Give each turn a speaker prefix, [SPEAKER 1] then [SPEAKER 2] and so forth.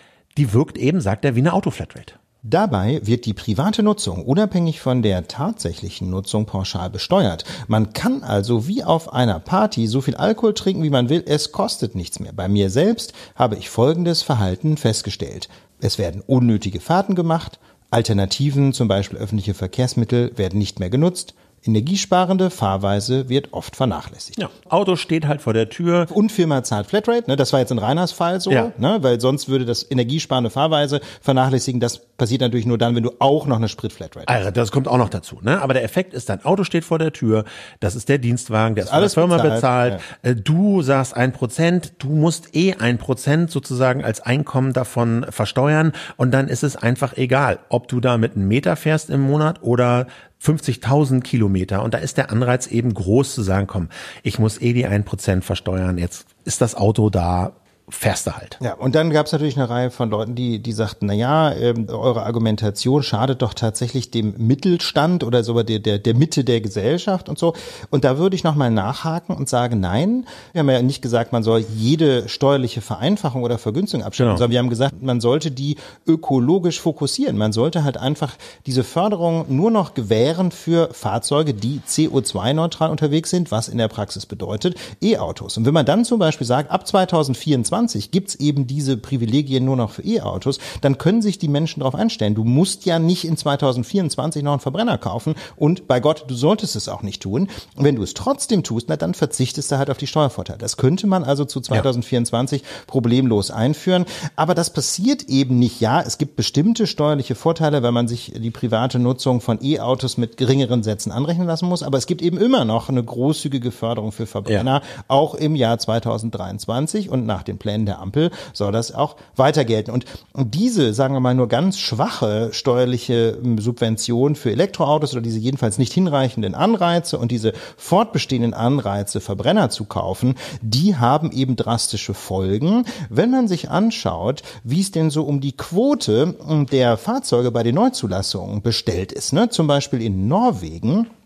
[SPEAKER 1] die wirkt eben, sagt er, wie eine Autoflatrate.
[SPEAKER 2] Dabei wird die private Nutzung unabhängig von der tatsächlichen Nutzung pauschal besteuert. Man kann also wie auf einer Party so viel Alkohol trinken, wie man will, es kostet nichts mehr. Bei mir selbst habe ich folgendes Verhalten festgestellt. Es werden unnötige Fahrten gemacht, Alternativen, zum Beispiel öffentliche Verkehrsmittel, werden nicht mehr genutzt. Energiesparende Fahrweise wird oft vernachlässigt.
[SPEAKER 1] Ja, Auto steht halt vor der Tür.
[SPEAKER 2] Und Firma zahlt Flatrate, ne? das war jetzt in Reiners Fall so,
[SPEAKER 1] Ja.
[SPEAKER 2] ne? weil sonst würde das energiesparende Fahrweise vernachlässigen. Das passiert natürlich nur dann, wenn du auch noch eine Sprit-Flatrate hast.
[SPEAKER 1] Also das kommt auch noch dazu. Ne? Aber der Effekt ist, dein Auto steht vor der Tür, das ist der Dienstwagen, der ist von der
[SPEAKER 2] alles
[SPEAKER 1] Firma bezahlt.
[SPEAKER 2] bezahlt,
[SPEAKER 1] Äh, Du sagst ein Prozent, du musst eh ein Prozent sozusagen als Einkommen davon versteuern und dann ist es einfach egal, ob du da mit einem Meter fährst im Monat oder 50.000 Kilometer. Und da ist der Anreiz eben groß zu sagen, komm, ich muss eh die ein Prozent versteuern, jetzt ist das Auto da, fährst du halt.
[SPEAKER 2] Ja, und dann gab es natürlich eine Reihe von Leuten, die, die sagten, na ja, ähm, eure Argumentation schadet doch tatsächlich dem Mittelstand oder sogar der, der, der Mitte der Gesellschaft und so. Und da würde ich nochmal nachhaken und sagen, nein, wir haben ja nicht gesagt, man soll jede steuerliche Vereinfachung oder Vergünstigung abschaffen,
[SPEAKER 1] Genau.
[SPEAKER 2] sondern wir haben gesagt, man sollte die ökologisch fokussieren. Man sollte halt einfach diese Förderung nur noch gewähren für Fahrzeuge, die CO2-neutral unterwegs sind, was in der Praxis bedeutet E-Autos. Und wenn man dann zum Beispiel sagt, ab 2024 gibt's eben diese Privilegien nur noch für E-Autos, dann können sich die Menschen darauf einstellen. Du musst ja nicht in 2024 noch einen Verbrenner kaufen und bei Gott, du solltest es auch nicht tun. Und wenn du es trotzdem tust, na dann verzichtest du halt auf die Steuervorteile. Das könnte man also zu 2024 problemlos einführen. Aber das passiert eben nicht. Ja, es gibt bestimmte steuerliche Vorteile, weil man sich die private Nutzung von E-Autos mit geringeren Sätzen anrechnen lassen muss. Aber es gibt eben immer noch eine großzügige Förderung für Verbrenner, auch im Jahr 2023 und nach den Plänen der Ampel soll das auch weiter gelten. Und diese, sagen wir mal, nur ganz schwache steuerliche ähm, Subvention für Elektroautos oder diese jedenfalls nicht hinreichenden Anreize und diese fortbestehenden Anreize, Verbrenner zu kaufen, die haben eben drastische Folgen. Wenn man sich anschaut, wie es denn so um die Quote ähm, der Fahrzeuge bei den Neuzulassungen bestellt ist, ne? zum Beispiel in Norwegen,